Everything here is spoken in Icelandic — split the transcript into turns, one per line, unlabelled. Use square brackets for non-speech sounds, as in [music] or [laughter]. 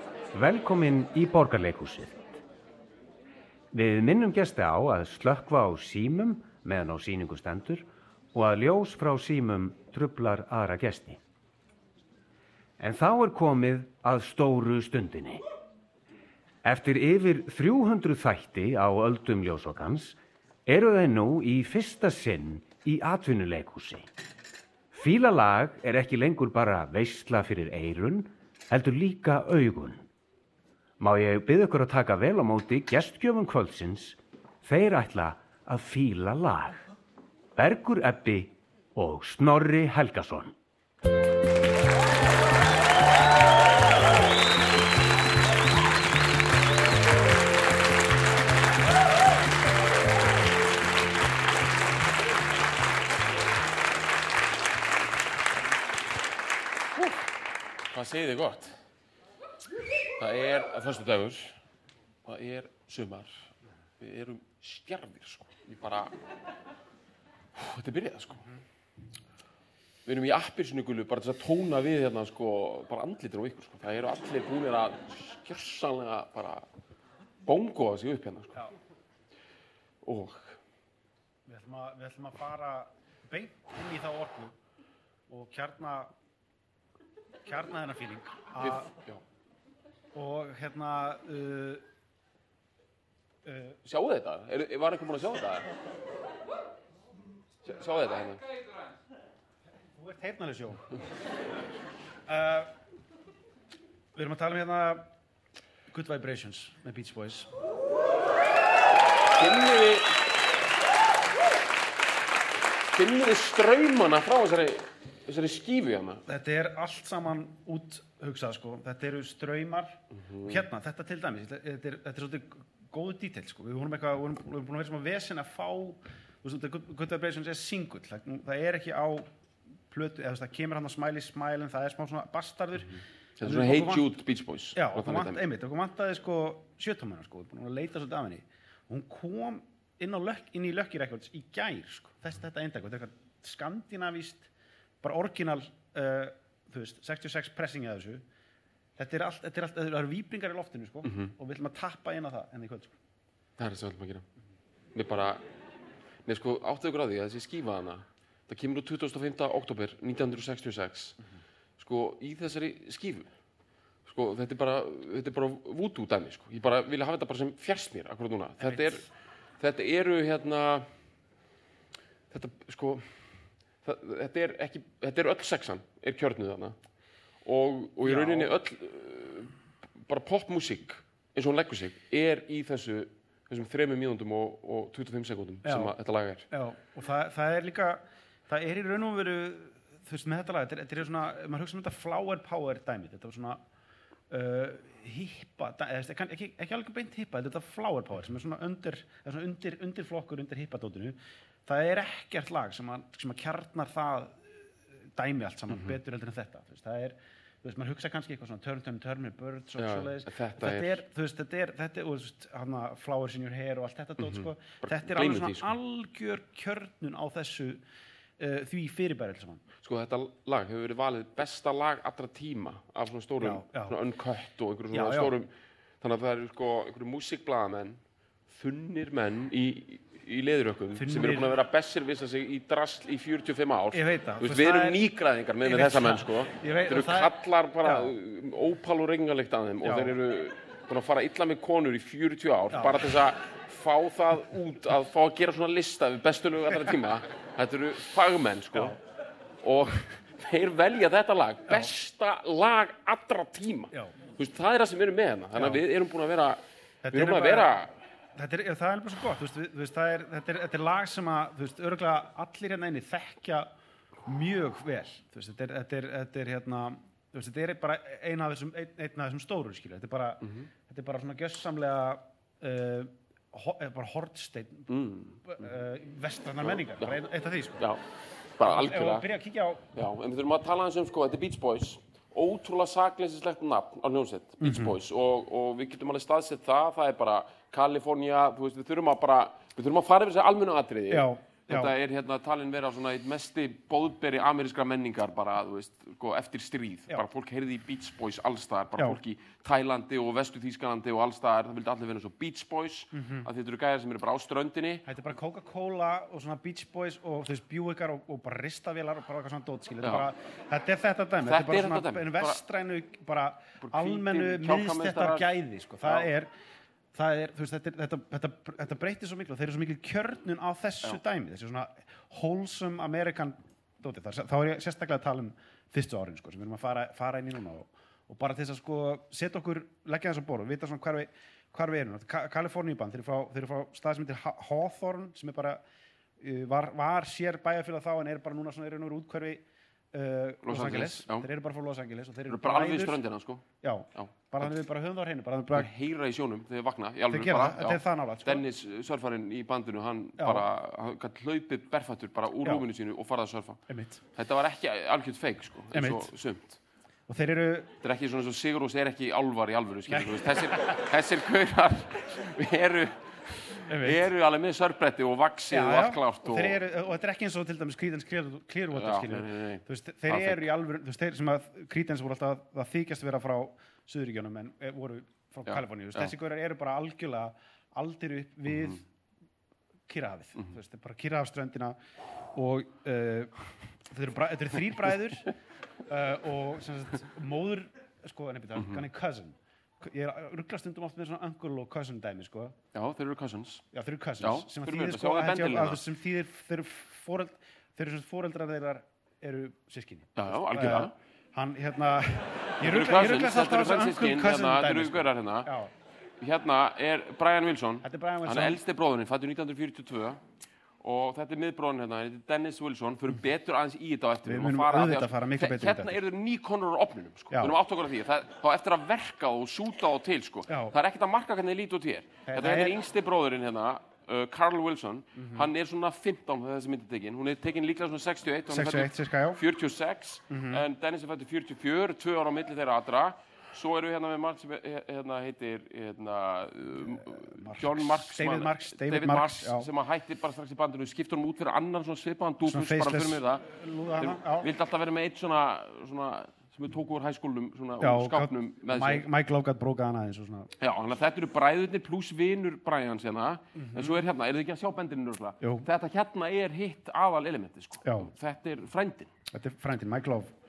velkomin í borgarleikúsið. Við minnum gesti á að slökkva á símum meðan á síningu stendur og að ljós frá símum trublar aðra gesti. En þá er komið að stóru stundinni. Eftir yfir 300 þætti á öldum ljósokans eru þeir nú í fyrsta sinn í atvinnuleikúsi. Fílalag er ekki lengur bara veistla fyrir eirun, heldur líka augun. Má ég byggja ykkur að taka vel á móti gestgjöfum kvöldsins, þeir ætla að fíla lag. Bergur Ebbi og Snorri Helgason.
Hvað segir þið gott? Það er að fyrstu dagur, það er sumar, við erum stjarfir sko, ég bara, þetta er byrjað sko. Við erum í appirsnugulu bara til að tóna við hérna sko, bara andlitir á ykkur sko, það eru allir búinir að skjörsanlega bara bóngoða sig upp hérna sko. Og
Við ætlum, að, við ætlum að fara beint inn í þá orku og kjarna kjarna þennan fíling.
Við,
og hérna uh, uh,
sjáu þetta, er, var eitthvað búin að sjá þetta? Sjá, sjáu þetta hérna?
þú ert heyrnarlega sjó [laughs] uh, Við erum að tala um hérna Good Vibrations með Beach Boys.
Finnir þið finnir þið straumana frá þessari, þessari skífu hérna.
Þetta er allt saman út hugsað sko. Þetta eru ströymar og hérna, þetta til dæmis þetta er, þetta er svolítið góðu dítill sko. Við vorum eitthvað, við vorum, við vorum búin að vera sem að vesen að fá Good Vibrations er singull. Það, það er ekki á plötu, eða það kemur hann að smæli smælin, það er smá svona bastardur.
Þetta er svona Hey Jude Beach Boys.
Já, okkur vantaði sko sjötómina sko, við búin að leita svolítið af henni. Hún kom inn, á lökk, inn í Records í gær sko, þess þetta er eitthvað skandinavíst bara orginal uh, þú veist, 66 pressingi að þessu. Þetta er allt, þetta er allt, það eru víbringar í loftinu sko, og við ætlum að tappa á það enn í kvöld sko.
það er það sem við ætlum að gera. Við bara Nei, sko, áttu ykkur á því að þessi skífa hana það kemur úr 25. oktober 1966 sko, í þessari skífu sko, þetta er bara, þetta er bara vútú dæmi, sko, ég bara vilja hafa þetta bara sem fjärst mér akkurat núna, þetta er þetta eru hérna þetta, sko það, þetta er ekki, þetta er öll sexan er kjörnuð hana og, og í
Já.
rauninni öll uh, bara popmusík eins og hún leggur sig er í þessu þessum þremur mínúndum og, og 25 sekúndum sem að þetta lag er.
Já, og það, það er líka það er í raun og veru þú veist með þetta lag, þetta er, þetta er svona maður hugsa um þetta flower power dæmi þetta var svona uh, hippa eða, ekki, ekki, alveg beint hippa þetta er flower power sem er svona undir, er svona undir, undir flokkur undir hippadótinu það er ekkert lag sem að, sem að kjarnar það dæmi allt saman betur heldur en þetta veist, það er þú veist, maður hugsa kannski eitthvað svona turn, turn, turn, birds og
Já,
svoleiðis
þetta er-
þú veist, þetta er, þetta er þú veist, hana, flowers in your hair og allt þetta dót, sko.
Bara
þetta er alveg svona
því, sko.
algjör kjörnun á þessu uh, því fyrirbæri alls saman
sko þetta lag hefur verið valið besta lag allra tíma af svona stórum
Já, já.
svona uncut og einhverjum svona
já.
stórum þannig að það eru sko einhverjum músikblaðamenn þunnir menn í, í leðurökkum sem eru búin að vera bessir vissa sig í drasl í 45 ár.
Það,
veist, við erum
er-
nýgræðingar með, þessa menn sko. Þeir eru
er-
kallar bara
Já.
ópal og reyngalegt að þeim
Já.
og þeir eru búin að fara illa með konur í 40 ár
Já.
bara til þess að fá það út að fá að gera svona lista við bestu lög allra tíma. Þetta eru fagmenn sko. Og þeir velja þetta lag besta lag allra tíma. Veist, það er það sem við erum með hérna. Þannig að við erum búin að vera
Þetta
við erum
eru
búin að vera
þetta er, það er bara svo gott veist, veist, er, þetta, er, þetta er lag sem að örgulega allir hérna inni þekkja mjög vel veist, þetta, er, þetta, er, þetta er hérna þetta er bara eina af þessum, ein, einn af þessum stóru skilja, þetta er bara,
Mhm.
þetta er bara svona gjössamlega uh, ho, eh, bara hortsteinn mm. uh, vestrannar menningar, bara ein, eitt af því sko.
já, bara algjörlega Já, en við þurfum að tala eins um sko, þetta er Beach Boys ótrúlega sakleysislegt nafn á hljómsveit, Beach Boys og, og við getum alveg staðsett það, það er bara Kalifornía, þú veist, við þurfum að bara við þurfum að fara yfir þessi almennu atriði
Já.
Þetta er hérna talin vera svona eitt mesti bóðberi amerískra menningar bara, þú veist, sko, eftir stríð.
Já.
Bara fólk heyrði í Beach Boys allstaðar, bara
Já.
fólk í Tælandi og Vestu Þýskalandi og allstaðar. Það vildi allir vera svo Beach Boys, mm
Mhm.
að þetta eru gæðar sem eru bara á ströndinni.
Þetta er bara Coca-Cola og svona Beach Boys og þú veist Buickar og, og bara ristavélar og bara eitthvað svona dótskil. Þetta, þetta er þetta dæmi.
Þetta
þetta er bara svona vestrænu, bara,
Bara
almennu
kjálkameistarar.
gæði. Sko. Það
Já.
er, það er, þú veist, þetta, þetta, þetta, þetta breytir svo miklu og þeir eru svo mikil kjörnun á þessu dæmi. Þessi svona wholesome American dóti. Það, þá er ég sérstaklega að tala um fyrstu árin, sko, sem við erum að fara, fara inn í núna og, og bara þess að sko setja okkur, leggja þess að borð og vita svona hvar við, hvar við erum. Ka Kaliforníubann, þeir eru frá, þeir eru frá stað sem heitir Ha- Hawthorne sem er bara, uh, var, var sér bæjarfélag þá en er bara núna svona, er nú útkverfi uh, Los Angeles.
já.
Þeir eru bara frá Los Angeles og þeir eru
eru bara alveg í ströndina, sko.
Já,
Já.
bara þannig við bara höfum það á hreinu, bara
Bara
bara,
heyra í sjónum þegar vakna, alveg bara.
það, er það nálega, sko.
Dennis, uh, surfarinn í bandinu, hann
Já.
bara, hann gætt hlaupið berfættur bara úr
Já.
rúminu sínu og farað að surfa.
Einmitt.
Þetta var ekki algjört feik, sko, eins og sumt.
Og þeir eru,
Þetta er ekki svona eins og Sigurós er ekki álvar í alvöru, [laughs] þessir, þessir gaurar [laughs] eru. Eru alveg með sörbretti og vaksið og allt klárt
og,
og,
þeir eru, og þetta er ekki eins og til dæmis Creedence Clearwater þeir
er
eru í alvöru þú veist, þeir sem að Creedence voru alltaf að þykjast vera frá Suðuríkjónum en eh, voru frá Kaliforníu, þessi górar eru bara algjörlega aldir upp við
Mhm.
Kyrrahafið, þú veist, er bara Kyrrahafströndina og uh, þetta eru, eru þrýr bræður uh, [laughs] og sagt, móður sko, nefnir það,
Mhm.
hann er cousin ég ruggla stundum oft með svona uncle og cousin dæmi, sko.
Já, þeir eru cousins.
Já, þeir eru cousins
Já,
sem, þýðir, sko, sem þýðir þeir eru fóreldrar þeirra eru sískinni
Já, já, algjörlega.
Eh, hann hérna ég ruggla alltaf þessu uncle cousin
hérna,
dæmi sko.
hérna. Hérna er Brian Wilson, hann er elsti bróðurinn, fættur 1942 og þetta er miðbróðurinn hérna, hann heitir Dennis Wilson, fyrir betur aðeins í þetta á eftir.
Við munum auðvitað
að-
fara miklu betur í þetta.
Hérna eru þeir nýkonur á opninum, sko, við erum átt okkur af því, það, þá eftir að verka og súta á til, sko, það er ekkert að marka hvernig þið út hér.
Það
Þetta er
er-
yngsti bróðurinn hérna, uh, Carl Wilson,
Mhm.
hann er svona 15 þegar þessi myndi tekin, hún er tekin líklega svona 61, og hann er
61
fæddur
cirka, já.
46
Mhm.
en Dennis er fættur 44, tvö ára á milli þeirra allra svo eru hérna með mann sem he- hérna heitir hérna, um, John Marks
David Marks, David
David
Marks,
Marks sem hættir bara strax í bandinu. Skiptur hann út fyrir annan svona svipaðan dúfus bara fyrir mér það. Þeir vildi alltaf vera með eitt svona, svona sem við tókum úr hæskólum skápnum með
Mike, Logat bróka hana eins og svona.
Já, þannig að þetta eru bræðurnir pluss vinur Brians hérna, en svo er hérna, er þið ekki að sjá bendinu. Þetta hérna er hitt aðal elementi, sko. Þetta er frændin,
þetta er frændin, Mike Love